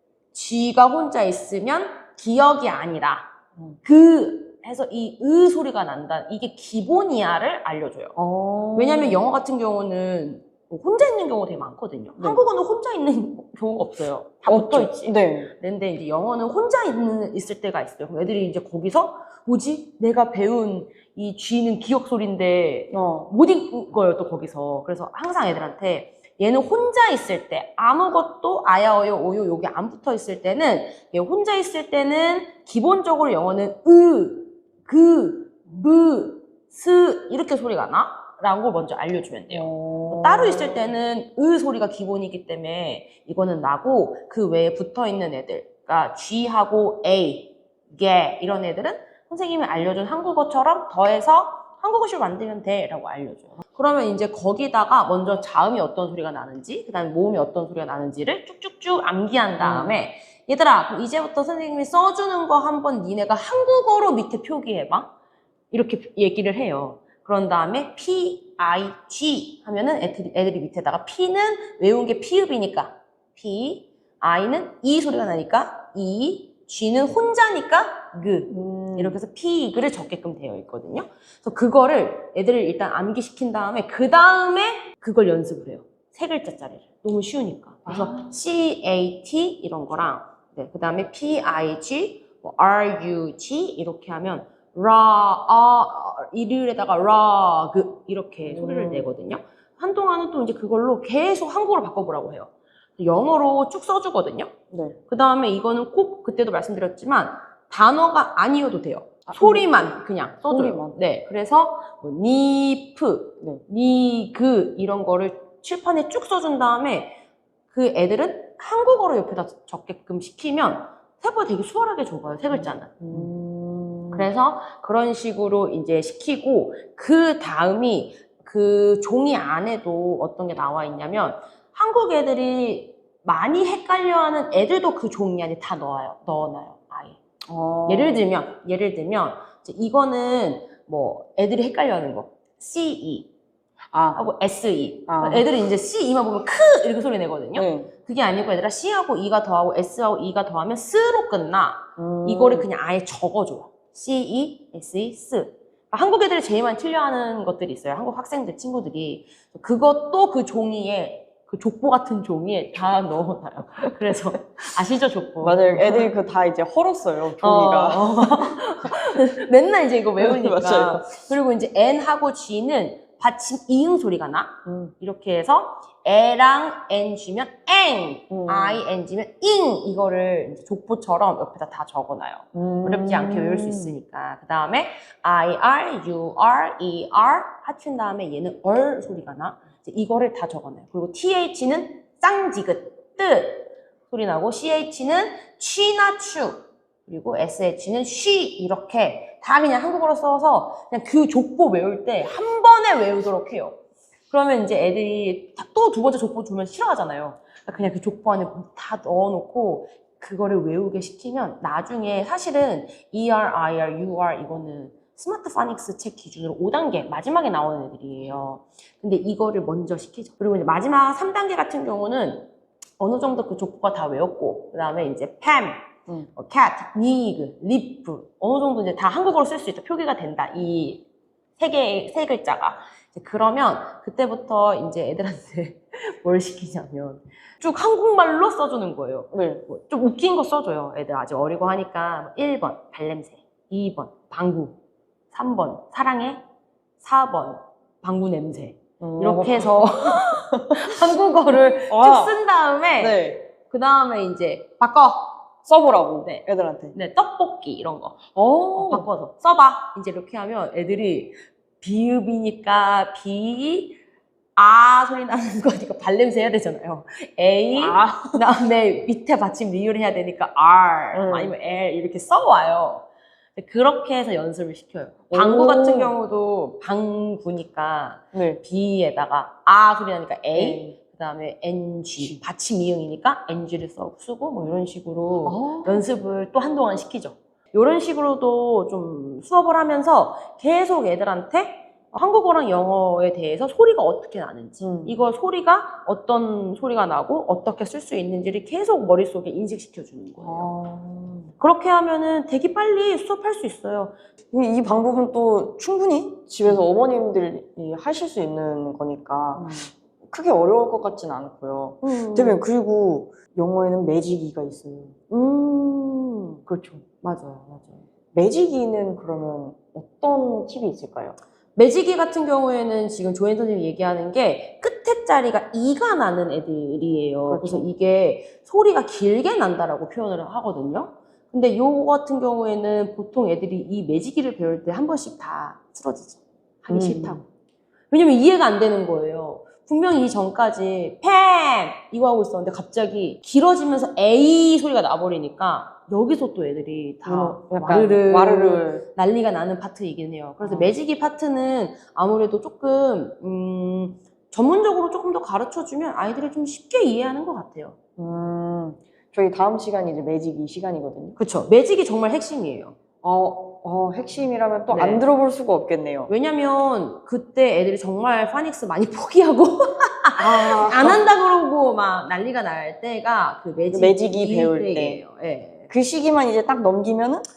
쥐가 혼자 있으면 기억이 아니라 음. 그 해서 이 으 소리가 난다 이게 기본이야를 알려줘요. 어. 왜냐하면 영어 같은 경우는 뭐 혼자 있는 경우가 되게 많거든요. 네. 한국어는 혼자 있는 경우가 없어요. 다 없죠. 붙어 있지. 네. 근데 이제 영어는 혼자 있는, 있을 때가 있어요. 그럼 애들이 이제 거기서 뭐지? 내가 배운 이 쥐는 기억 소리인데 어. 못 읽어요 또 거기서. 그래서 항상 애들한테 얘는 혼자 있을 때 아무것도 아야 어여 오요 요게 안 붙어 있을 때는 얘 혼자 있을 때는 기본적으로 영어는 으, 그, 무, 스 이렇게 소리가 나? 라고 먼저 알려주면 돼요. 어. 따로 있을 때는 으 소리가 기본이기 때문에 이거는 나고 그 외에 붙어 있는 애들, 그러니까 G하고 A, 게 이런 애들은 선생님이 알려준 한국어처럼 더해서 한국어식으로 만들면 돼 라고 알려줘요. 그러면 이제 거기다가 먼저 자음이 어떤 소리가 나는지, 그 다음에 모음이 어떤 소리가 나는지를 쭉쭉쭉 암기한 다음에 얘들아 그럼 이제부터 선생님이 써주는 거 한번 니네가 한국어로 밑에 표기해봐. 이렇게 얘기를 해요. 그런 다음에 P, I, G 하면은 애들이, 애들이 밑에다가 P는 외운 게 피읍이니까 P, I는 이 소리가 나니까 이, G는 혼자니까 그. 음. 이렇게 해서 P, 그를 적게끔 되어 있거든요. 그래서 그거를 애들을 일단 암기시킨 다음에 그 다음에 그걸 연습을 해요. 세 글자짜리를. 너무 쉬우니까. 그래서 아. C-A-T 이런 거랑, 네, 그 다음에 P-I-G, 뭐 R-U-G 이렇게 하면 라, 아, 이를에다가 라, 그, 이렇게 소리를 음. 내거든요. 한동안은 또 이제 그걸로 계속 한국어로 바꿔보라고 해요. 영어로 쭉 써주거든요. 네. 그 다음에 이거는 꼭 그때도 말씀드렸지만 단어가 아니어도 돼요. 아, 소리만 그냥 써줘요. 소리만. 네, 그래서 뭐 니프, 네. 니그 이런 거를 칠판에 쭉 써준 다음에 그 애들은 한국어로 옆에다 적게끔 시키면 생각보다 되게 수월하게 적어요. 세 글자는. 음. 그래서 그런 식으로 이제 시키고 그 다음이 그 종이 안에도 어떤 게 나와 있냐면 한국 애들이 많이 헷갈려하는 애들도 그 종이 안에 다 넣어요. 넣어놔요. 아예. 어. 예를 들면 예를 들면 이거는 뭐 애들이 헷갈려하는 거 CE 아. 하고 SE. 아. 애들이 이제 CE만 보면 크 이렇게 소리 내거든요. 네. 그게 아니고 얘들아 C하고 E가 더하고 S하고 E가 더하면 스로 끝나. 음. 이거를 그냥 아예 적어줘요. C, E, S, E, S. 그러니까 한국 애들이 제일 많이 틀려하는 것들이 있어요. 한국 학생들, 친구들이. 그것도 그 종이에, 그 족보 같은 종이에 다 넣어놔요. 그래서, 아시죠, 족보? 맞아요. 애들이 그 다 이제 헐었어요. 종이가. 어, 어. 맨날 이제 이거 외우니까. 맞아요. 그리고 이제 N하고 G는 받침 이응 소리가 나. 음. 이렇게 해서 에랑 N G면 eng, 음. I N G면 ing 이거를 이제 족보처럼 옆에다 다 적어놔요. 음. 어렵지 않게 외울 수 있으니까. 그 다음에 I R, U R, E R 합친 다음에 얘는 얼 소리가 나. 이제 이거를 다 적어놔요. 그리고 TH는 쌍지긋, 뜻 소리 나고 CH는 취나 추 그리고 SH는 쉬 이렇게 다 그냥 한국어로 써서 그냥 그 족보 외울 때 한 번에 외우도록 해요. 그러면 이제 애들이 또 두 번째 족보 주면 싫어하잖아요. 그러니까 그냥 그 족보 안에 다 넣어놓고 그거를 외우게 시키면 나중에 사실은 ER, IR, UR 이거는 스마트 파닉스 책 기준으로 5단계 마지막에 나오는 애들이에요. 근데 이거를 먼저 시키죠. 그리고 이제 마지막 3단계 같은 경우는 어느 정도 그 족보가 다 외웠고 그 다음에 이제 팸, 음. 어, cat, nig, lip 어느 정도 이제 다 한국어로 쓸 수 있죠. 표기가 된다. 이 세 개, 세 글자가. 그러면 그때부터 이제 애들한테 뭘 시키냐면 쭉 한국말로 써주는 거예요. 네. 뭐좀 웃긴 거 써줘요. 애들 아직 어리고 하니까 1번 발냄새, 2번 방구, 3번 사랑해, 4번 방구 냄새 음. 이렇게 해서 한국어를 와. 쭉쓴 다음에 네. 그 다음에 이제 바꿔 써보라고. 네. 애들한테. 네, 떡볶이 이런 거 오. 바꿔서 써봐 이제 이렇게 하면 애들이 비읍이니까 비, 아 소리 나는 거니까 발냄새 해야 되잖아요. A, 아. 그 다음에 밑에 받침 리을 해야 되니까 R 음. 아니면 L 이렇게 써와요. 그렇게 해서 연습을 시켜요. 방구 오. 같은 경우도 방구니까 네. B에다가 아 소리 나니까 A, A. 그 다음에 NG 받침 이응이니까 NG를 써 쓰고 뭐 이런 식으로 어. 연습을 또 한동안 시키죠. 이런 식으로도 좀 수업을 하면서 계속 애들한테 한국어랑 영어에 대해서 소리가 어떻게 나는지, 음. 이거 소리가 어떤 소리가 나고 어떻게 쓸 수 있는지를 계속 머릿속에 인식시켜 주는 거예요. 아. 그렇게 하면은 되게 빨리 수업할 수 있어요. 이, 이 방법은 또 충분히 집에서 어머님들이 하실 수 있는 거니까 크게 어려울 것 같진 않고요. 음. 대면 그리고 영어에는 매지기가 있어요. 음, 그렇죠. 맞아요, 맞아요. 매지기는 그러면 어떤 팁이 있을까요? 매지기 같은 경우에는 지금 조엔 선생님이 얘기하는 게 끝에 자리가 이가 나는 애들이에요. 그렇죠. 그래서 이게 소리가 길게 난다라고 표현을 하거든요. 근데 요 같은 경우에는 보통 애들이 이 매지기를 배울 때 한 번씩 다 쓰러지죠. 하기 음. 싫다고. 왜냐면 이해가 안 되는 거예요. 분명히 이 전까지 팬 이거 하고 있었는데 갑자기 길어지면서 A 소리가 나버리니까 여기서 또 애들이 다 음, 와르르 와르르. 난리가 나는 파트이긴 해요. 그래서 어. 매지기 파트는 아무래도 조금 음, 전문적으로 조금 더 가르쳐주면 아이들이 좀 쉽게 이해하는 것 같아요. 음, 저희 다음 시간이 이제 매지기 시간이거든요. 그렇죠. 매직이 정말 핵심이에요. 어, 어, 핵심이라면 또 네. 안 들어볼 수가 없겠네요. 왜냐면 그때 애들이 정말 파닉스 많이 포기하고 아, 안 한다 그러고 막 난리가 날 때가 그 매직이, 매직이 배울 때. 때예요. 예. 그 시기만 이제 딱 넘기면은